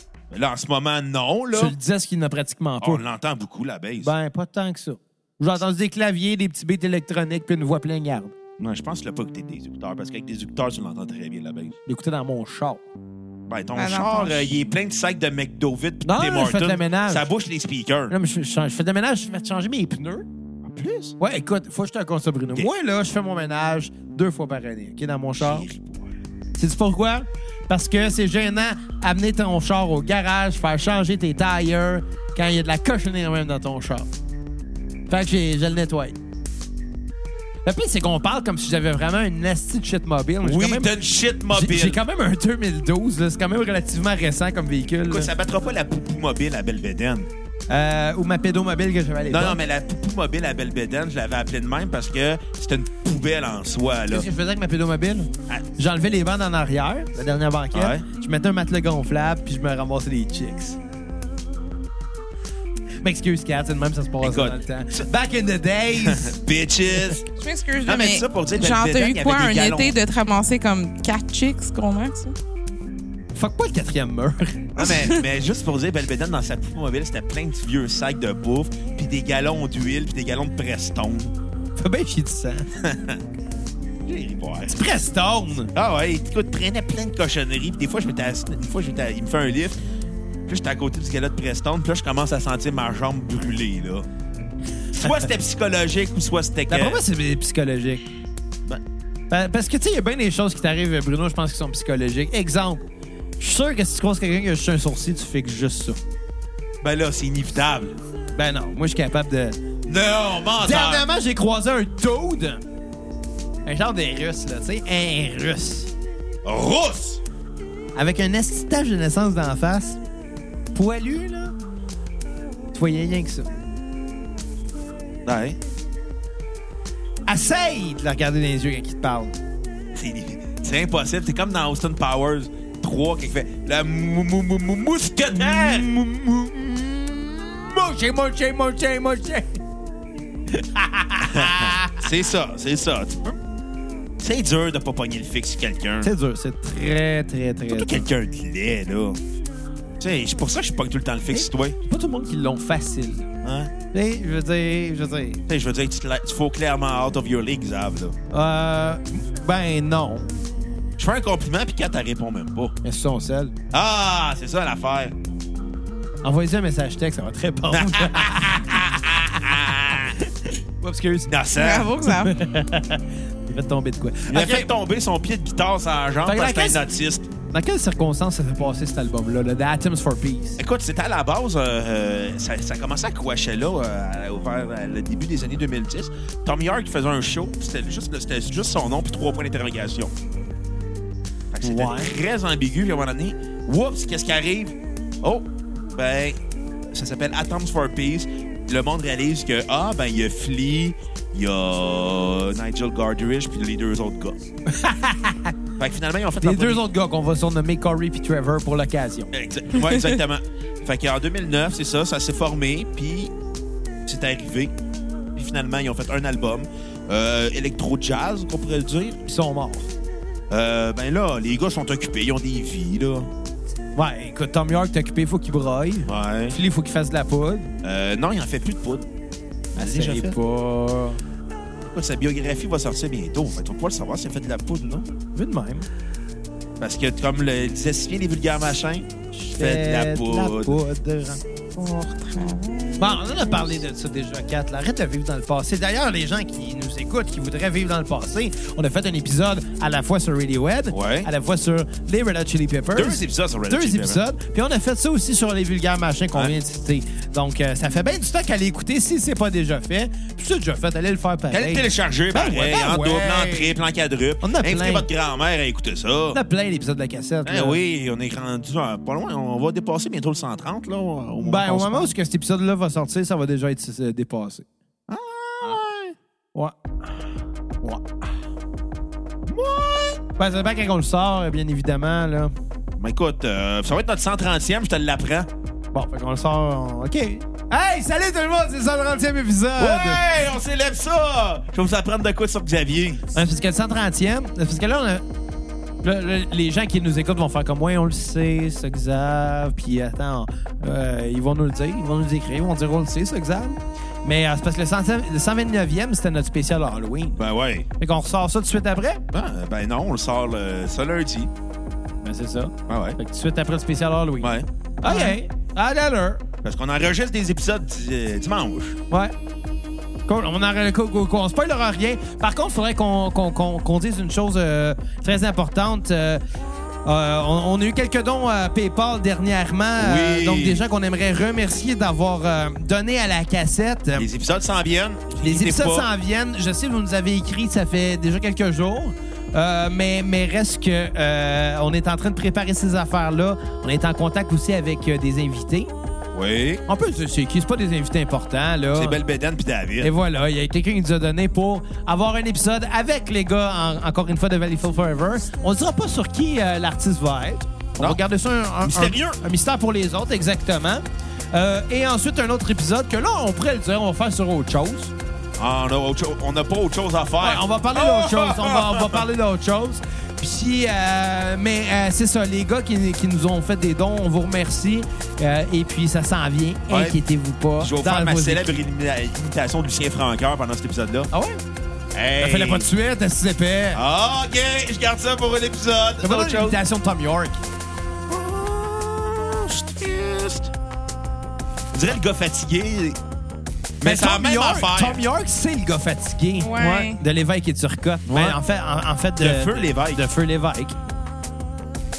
Là, en ce moment, non, là. Tu le disais, ce qu'il n'a pratiquement pas. On l'entend beaucoup, la bass. Ben, pas tant que ça. J'ai entendu des claviers, des petits beats électroniques puis une voix plaignarde. Non, je pense que tu l'as pas écouté des écouteurs, parce qu'avec des écouteurs, tu l'entends très bien, la bass. L'écouter dans mon char. Ben, ton Ben, dans char, ton euh, ch- il est plein de sacs de McDovid pis Non, de je Tim Hortons. fais le ménage. Ça bouche les speakers. Là, mais je, je- je fais le ménage, je vais changer mes pneus. En plus. Ouais, écoute, faut que je te conte ça, Bruno. Ok. Moi, là, je fais mon ménage deux fois par année, OK, dans mon char. Sais-tu pourquoi? Parce que c'est gênant amener ton char au garage, faire changer tes tires quand il y a de la cochonnerie même dans ton char. Fait que j'ai- je le nettoie. Le pire, c'est qu'on parle comme si j'avais vraiment une nasty de shit mobile. mais j'ai Oui, quand même- t'as une shit j'ai- mobile. J'ai quand même un 2012, là. c'est quand même relativement récent comme véhicule. Écoute, là. ça battra pas la poupou mobile à Belvedere. Euh, ou ma pédomobile que j'avais à l'époque. Non, non, mais la poupou mobile à Belvedere, je l'avais appelée de même parce que c'était une poubelle en soi, là. Qu'est-ce que je faisais avec ma pédomobile? Ah. J'enlevais les bandes en arrière, la dernière banquette. Ouais. Je mettais un matelas gonflable, puis je me ramassais des chicks. M'excuse, Kat, c'est de même, ça se passe Écoute. dans le temps. Back in the days! Bitches! Je m'excuse, Non, là, mais mais, ça pour dire, genre, Belvedere, t'as il y eu quoi avait un des galons. été de te ramasser comme quatre chicks, gros max? là? Fuck pas le quatrième mur. Non, mais, mais juste pour dire, Belvedere, dans sa poupou mobile, c'était plein de vieux sacs de bouffe, puis des galons d'huile, puis des galons de Preston. Fais bien chier du sang. J'ai ri voir. Prestone! Ah ouais, écoute, il traînait plein de cochonneries. Puis des fois, je m'étais assis- une fois, j'étais- il me fait un livre. Puis là, j'étais à côté du gala de Preston. Puis là, je commence à sentir ma jambe brûlée, là. Soit c'était psychologique ou soit c'était... que- D'après moi, c'est psychologique. Ben, Pa- Parce que, tu sais, il y a bien des choses qui t'arrivent, Bruno, je pense, qui sont psychologiques. Exemple, je suis sûr que si tu croises quelqu'un qui a juste un sourcil, tu fixes juste ça. ben là, c'est inévitable. Ben non, moi, je suis capable de. Non, menteur! Dernièrement, j'ai croisé un dude. Un genre des Russes, là, tu sais, un Russe. Rousse! Avec un estage de naissance d'en face. Poilu, là. Tu voyais rien que ça. Ouais, Essaye de le regarder dans les yeux quand il te parle. c'est c'est impossible. C'est comme dans Austin Powers 3 qui fait le mou- mou- mou- mou- mousquetaire. Moché, moché, moché, moché. C'est ça, c'est ça. Tu peux- C'est dur de pas pogner le fixe sur quelqu'un. C'est dur, c'est très, très, très Surtout dur. quelqu'un de laid, là. Tu sais, c'est pour ça que je pogne tout le temps le fixe, toi. Pas tout le monde qui l'ont facile. Hein? Tu sais, je veux dire, je veux dire. Tu sais, je veux dire, tu, te la- tu fous clairement out of your league, Zav, là. Euh. Ben non. Je fais un compliment, puis Kat, elle répond même pas. Mais sont seuls. Ah, c'est ça l'affaire. Envoyez-y un message texte, ça va très bon. Oups, excuse. Innocent. Bravo, ça. Il va tomber de quoi. Il a Ok. fait tomber son pied de guitare sur la jambe Fait que parce la que c'est un autiste. Dans quelles circonstances ça s'est passé cet album-là, là, The Atoms for Peace? Écoute, c'était à la base, euh, euh, ça, ça commençait à Coachella euh, à- vers euh, le début des années 2010. Tom York faisait un show, puis c'était juste, le- c'était juste son nom, puis trois points d'interrogation. Fait que C'était Ouais. très ambigu, puis à un moment donné, oups, qu'est-ce qui arrive? Oh, ben, ça s'appelle Atoms for Peace. Le monde réalise que, ah, ben, il y a Flea, il y a Nigel Gardrich, puis les deux autres gars. fait que finalement, ils ont fait Les leur deux premier- autres gars qu'on va surnommer Corey puis Trevor pour l'occasion. Exact- ouais, exactement. fait qu'en 2009, c'est ça, ça s'est formé, puis c'est arrivé. Puis finalement, ils ont fait un album, euh, électro-jazz, qu'on pourrait dire. Ils sont morts. Euh, ben là, les gars sont occupés, ils ont des vies, là. Ouais, écoute, Tom York, t'es occupé, faut qu'il broille. Ouais. Puis il faut qu'il fasse de la poudre. Euh, non, il en fait plus de poudre. Allez, Essaye j'ai fait. pas. Écoute, Sa biographie va sortir bientôt. Fait, on va pas le savoir s'il a fait de la poudre, non? Vu de même. Parce que, comme le disait si bien les vulgaires machins, Fais de la poudre. Pour travailler. Bon, on en a parlé de ça déjà, Kat. là. Arrête de vivre dans le passé. D'ailleurs, les gens qui nous écoutent, qui voudraient vivre dans le passé, on a fait un épisode à la fois sur Radiohead, Ouais. à la fois sur les Red Hot Chili Peppers. Deux épisodes sur Red Hot Deux Chili Peppers. épisodes. Puis on a fait ça aussi sur les vulgaires machins qu'on Ouais. vient de citer. Donc, euh, ça fait bien du stock à aller écouter si c'est pas déjà fait. Puis c'est déjà fait, allez le faire pareil. Allez le télécharger, Ben pareil, ouais, ben en double, ouais. en triple, en quadruple. On en a Invitez plein. votre grand-mère à écouter ça. On a plein d'épisodes de la cassette. Ben là. oui, on est rendu à- pas loin. On va dépasser bientôt le 130, là. Au moment Ben, qu'on au se moment où parle. ce que cet épisode-là va sortir, ça va déjà être euh, dépassé. Ouais. Ouais. Ben, ça dépend quand on le sort, euh, bien évidemment, là. Ben, écoute, euh, ça va être notre 130e, je te l'apprends. Bon, fait qu'on le sort, on- OK. Hey, salut tout le monde, c'est le 130e épisode! Ouais, on célèbre ça! Je vais vous apprendre de quoi sur Xavier. Ouais, parce que le 130e, parce que là, on a... là, là, les gens qui nous écoutent vont faire comme, ouais, on le sait, ce Xav, puis attends, euh, ils vont nous le dire, ils vont nous écrire, ils vont dire, on le sait, ce Xav. Mais euh, c'est parce que le, 100e le 129e, c'était notre spécial Halloween. Ben ouais. Fait qu'on ressort ça tout de suite après? Ben, ben non, on le sort le, ça lundi. Ben, c'est ça. Ben ouais. Fait que tout de suite après le spécial Halloween. Ouais. OK. À l'heure. Parce qu'on enregistre des épisodes di- euh, dimanche. Ouais. Cool. On, en, qu'on- qu'on- qu'on spoilera rien. Par contre, il faudrait qu'on qu'on- qu'on- qu'on dise une chose euh, très importante. Euh, euh, on, on a eu quelques dons à PayPal dernièrement. euh, Oui. donc, des gens qu'on aimerait remercier d'avoir euh, donné à la cassette. Les épisodes s'en viennent. Les N'hésitez épisodes pas. s'en viennent. Je sais, vous nous avez écrit, ça fait déjà quelques jours. Euh, mais, mais reste que euh, on est en train de préparer ces affaires-là. On est en contact aussi avec euh, des invités. Oui. On peut dire c'est qui? C'est pas des invités importants, là. C'est Belle Bédène puis David. Ah. Et voilà, il y a quelqu'un qui nous a donné pour avoir un épisode avec les gars, en- encore une fois, de Valleyfield Forever. On ne dira pas sur qui euh, l'artiste va être. On va Non. garder ça un, un- Mystérieux. un- un mystère pour les autres, exactement. Euh, et ensuite, un autre épisode que là, on pourrait le dire, on va faire sur autre chose. Ah, on a autre chose- on n'a pas autre chose à faire. Ouais, on va parler d'autre chose. On va, on va parler d'autre chose. Puis, euh, mais euh, c'est ça, les gars qui, qui nous ont fait des dons, on vous remercie. Euh, et puis, ça s'en vient. Ouais. Inquiétez-vous pas. Je vais vous Dans faire ma vos- célèbre élimina- imitation de Lucien Franqueur pendant cet épisode-là. Ah ouais? Hey. Ça fait pas de suite, c'est épais. Ah, OK, je garde ça pour l'épisode. C'est pas Autre chose. l'imitation de Tom York. Oh, je suis triste. Je dirais le gars fatigué. Mais, c'est la Tom même York, affaire. Tom York, c'est le gars fatigué Ouais. de l'évêque et Turcotte. Ouais. Mais en fait, en, en fait de, De Feu l'Évêque. De Feu l'évêque.